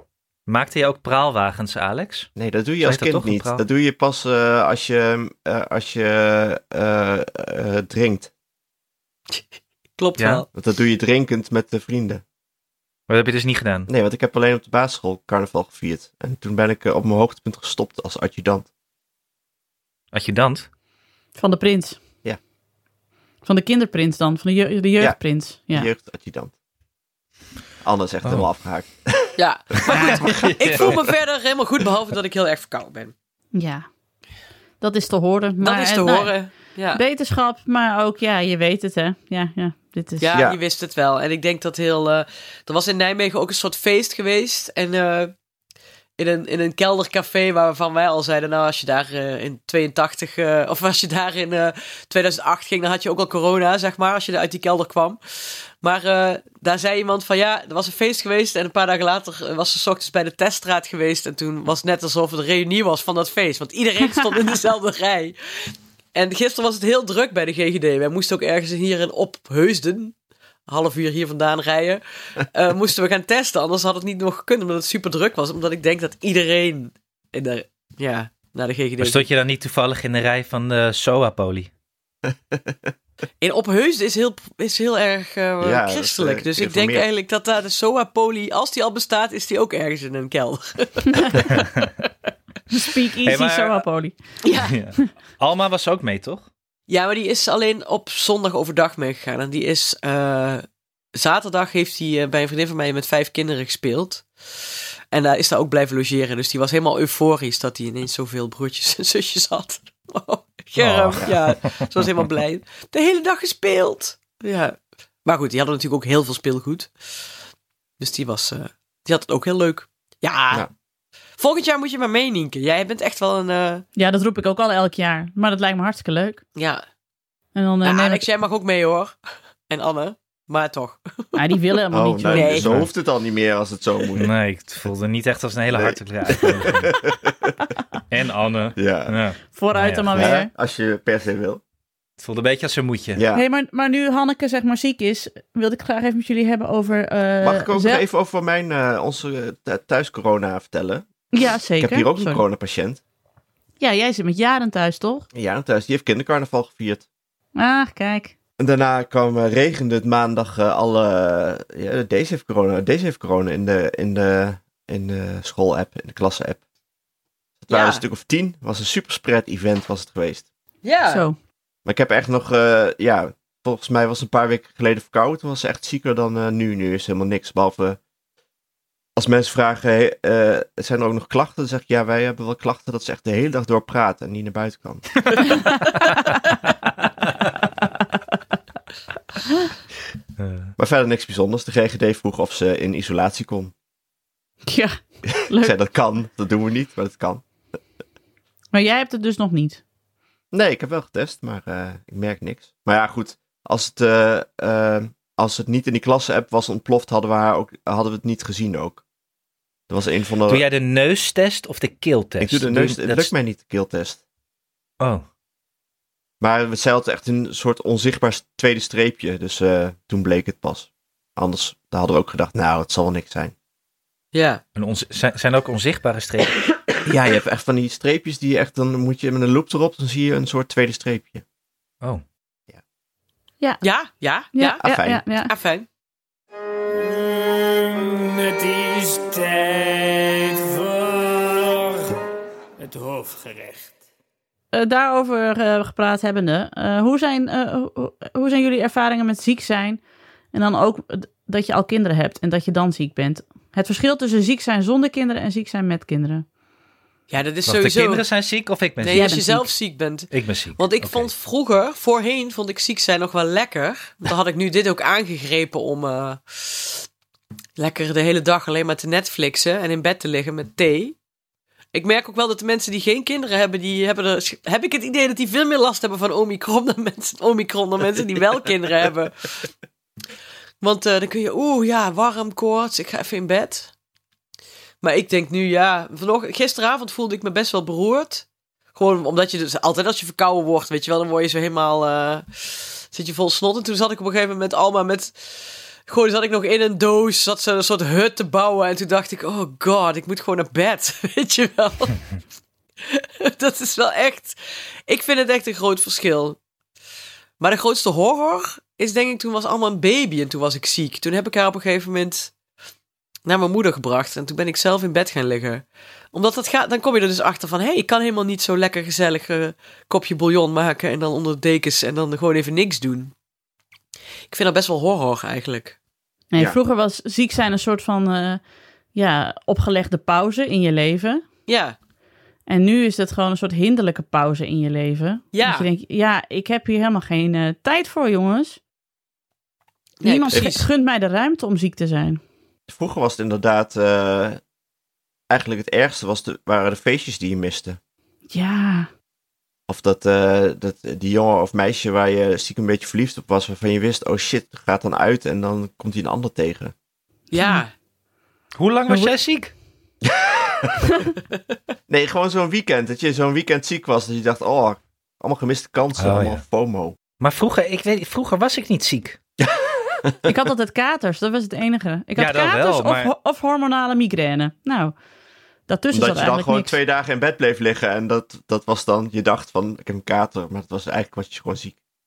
Maakte jij ook praalwagens, Alex? Nee, dat doe je Zo als heet kind dat toch, een niet. praal? Dat doe je pas eh, als je, eh, als je eh, eh, drinkt. Klopt Ja. wel. Want dat doe je drinkend met de vrienden. Maar dat heb je dus niet gedaan. Nee, want ik heb alleen op de basisschool carnaval gevierd. En toen ben ik eh, op mijn hoogtepunt gestopt als adjudant. Adjudant? Van de prins. Ja. Van de kinderprins dan, van de, jeugd- de jeugdprins. Ja. Jeugdadjudant. Anne is echt Oh. helemaal afgehaakt. Ja. Maar goed, ik voel me verder helemaal goed, behalve dat ik heel erg verkouden ben. Ja. Dat is te horen. Dat maar, is eh, te nou, horen. Ja. Wetenschap, maar ook, ja, je weet het hè. Ja, ja. Dit is... Ja, Ja. je wist het wel. En ik denk dat heel... eh, er was in Nijmegen ook een soort feest geweest. En eh, in een, in een keldercafé waarvan wij al zeiden, nou als je daar eh, in 82, eh, of als je daar in eh, 2008 ging, dan had je ook al corona, zeg maar, als je uit die kelder kwam. Maar eh, daar zei iemand van ja, er was een feest geweest en een paar dagen later eh, was ze 's ochtends bij de teststraat geweest en toen was het net alsof het een reunie was van dat feest, want iedereen stond in dezelfde rij. En gisteren was het heel druk bij de GGD. Wij moesten ook ergens hier in Opheusden, een half uur hier vandaan rijden, eh, moesten we gaan testen. Anders had het niet nog gekund, omdat het super druk was. Omdat ik denk dat iedereen in de, ja, naar de GGD... Maar stond je dan niet toevallig in de rij van de Soapoli? In Opheusden is heel, is heel erg eh, dat is, christelijk. eh, dus ik denk geïnformeerd. eigenlijk dat daar de SOA-poli, als die al bestaat, is die ook ergens in een kelder. Speak easy, Hey, maar- zo Poli. ja. Ja. Alma was ook mee, toch? ja, maar die is alleen op zondag overdag meegegaan. En die is... eh, zaterdag heeft hij eh, bij een vriendin van mij met vijf kinderen gespeeld. En daar is daar ook blijven logeren. Dus die was helemaal euforisch dat hij ineens zoveel broertjes en zusjes had. Wow, Germ, Oh. ja. Ze was helemaal blij. De hele dag gespeeld. Ja. Maar goed, die hadden natuurlijk ook heel veel speelgoed. Dus die was... eh, die had het ook heel leuk. Ja. Ja. Volgend jaar moet je maar mee, Nienke. Jij bent echt wel een... eh, Ja, dat roep ik ook al elk jaar. Maar dat lijkt me hartstikke leuk. ja. En dan eh, Ja, neem Alex, ik... jij mag ook mee, hoor. En Anne. Maar toch. Ah, die willen helemaal Oh, niet. Dus nou, joh. Nee. zo hoeft het al niet meer als het zo moet. Nee, ik voelde niet echt als een hele Nee. hartelijke uitnodiging. En Anne. Ja. Ja, Vooruit dan maar Ja, weer. als je per se wil. het voelde een beetje als een moedje. Ja. Hey, maar, maar nu Hanneke zeg maar ziek is, wilde ik graag even met jullie hebben over... eh, Mag ik ook nog zelf- even over mijn, eh, onze eh, thu- thuis-corona vertellen? Ja, zeker. Ik heb hier ook een Sorry. coronapatiënt. Ja, jij zit met Jaren thuis, toch? Ja, thuis. Die heeft kindercarnaval gevierd. Ah, kijk. En daarna kwam eh, regende het maandag eh, alle... eh, ja, deze heeft corona, deze heeft corona in de, in de, in de school-app, in de klasse-app. Het Ja. waren een stuk of tien. was een superspread event was het geweest. Ja. Zo. Maar ik heb echt nog, eh, ja, volgens mij was ze een paar weken geleden verkouden. Toen was ze echt zieker dan eh, nu. Nu is helemaal niks. Behalve als mensen vragen, hé, eh, zijn er ook nog klachten? Dan zeg ik, ja, wij hebben wel klachten dat ze echt de hele dag door praat en niet naar buiten kan. Eh, Maar verder niks bijzonders. De GGD vroeg of ze in isolatie kon. Ja, Ik leuk. zei, dat kan. Dat doen we niet, maar dat kan. Maar jij hebt het dus nog niet. Nee, ik heb wel getest, maar eh, ik merk niks. Maar ja, goed. Als het, eh, eh, als het niet in die klasse-app was ontploft, hadden we, haar ook, hadden we het niet gezien ook. Er was een van de... Doe jij de neustest of de keeltest? Ik doe de neus, je- het dat lukt is- mij niet, de keeltest. Oh, Maar zij had echt een soort onzichtbaar tweede streepje, dus eh, toen bleek het pas. Anders hadden we ook gedacht, nou, het zal wel niks zijn. Ja. een onz- zijn, zijn er ook onzichtbare strepen? Ja, je hebt echt van die streepjes die je echt, dan moet je met een loop erop, dan zie je een soort tweede streepje. Oh. Ja, ja, ja. Ah, fijn. ja, ja. Ah, fijn. Het is tijd voor het hoofdgerecht. Eh, daarover eh, gepraat hebbende, eh, hoe, zijn, eh, hoe, hoe zijn jullie ervaringen met ziek zijn? En dan ook eh, dat je al kinderen hebt en dat je dan ziek bent. Het verschil tussen ziek zijn zonder kinderen en ziek zijn met kinderen. Ja, dat is Wacht, de sowieso. kinderen zijn ziek of ik ben nee, ziek? Jij als je bent zelf ziek bent. Ik ben ziek. Want ik Oké. vond vroeger, voorheen vond ik ziek zijn nog wel lekker. Dan had ik nu dit ook aangegrepen om eh, lekker de hele dag alleen maar te Netflixen en in bed te liggen met thee. Ik merk ook wel dat de mensen die geen kinderen hebben, die hebben er, heb ik het idee dat die veel meer last hebben van omikron dan mensen, omikron dan mensen die wel kinderen hebben. Want eh, dan kun je, oeh ja, warm, koorts, ik ga even in bed. Maar ik denk nu, ja, vanochtend, gisteravond voelde ik me best wel beroerd. Gewoon omdat je dus altijd als je verkouden wordt, weet je wel, dan word je zo helemaal. eh, zit je vol snot. En toen zat ik op een gegeven moment met Alma met. Gewoon zat ik nog in een doos, zat ze een soort hut te bouwen. En toen dacht ik, oh god, ik moet gewoon naar bed. Weet je wel. dat is wel echt. Ik vind het echt een groot verschil. Maar de grootste horror is denk ik, toen was Alma een baby en toen was ik ziek. Toen heb ik haar op een gegeven moment naar mijn moeder gebracht. En toen ben ik zelf in bed gaan liggen omdat dat gaat, dan kom je er dus achter van: hé, hey, ik kan helemaal niet zo lekker gezellig eh, kopje bouillon maken en dan onder de dekens en dan gewoon even niks doen. Ik vind dat best wel horror eigenlijk. Nee, Ja. Vroeger was ziek zijn een soort van eh, ja, opgelegde pauze in je leven. Ja, En nu is het gewoon een soort hinderlijke pauze in je leven. Ja. Dat je denkt, ja, ik heb hier helemaal geen eh, tijd voor, jongens. Nee, Niemand precies. gunt mij de ruimte om ziek te zijn. Vroeger was het inderdaad eh, eigenlijk het ergste was de, waren de feestjes die je miste. Ja. Of dat, eh, dat die jongen of meisje waar je stiekem een beetje verliefd op was, waarvan je wist, oh shit, gaat dan uit en dan komt hij een ander tegen. Ja. Hoe lang was hoe- jij ziek? Nee, gewoon zo'n weekend. Dat je zo'n weekend ziek was, dat je dacht, oh, allemaal gemiste kansen, Oh, allemaal ja. FOMO. Maar vroeger, ik weet, vroeger was ik niet ziek. Ik had altijd katers, dat was het enige. Ik had Ja, dat wel, katers of, maar- ho- of hormonale migraine. Nou, daartussen Omdat zat je dan eigenlijk gewoon niks. twee dagen in bed bleef liggen en dat, dat was dan, je dacht van, ik heb een kater, maar het was eigenlijk was je gewoon ziek.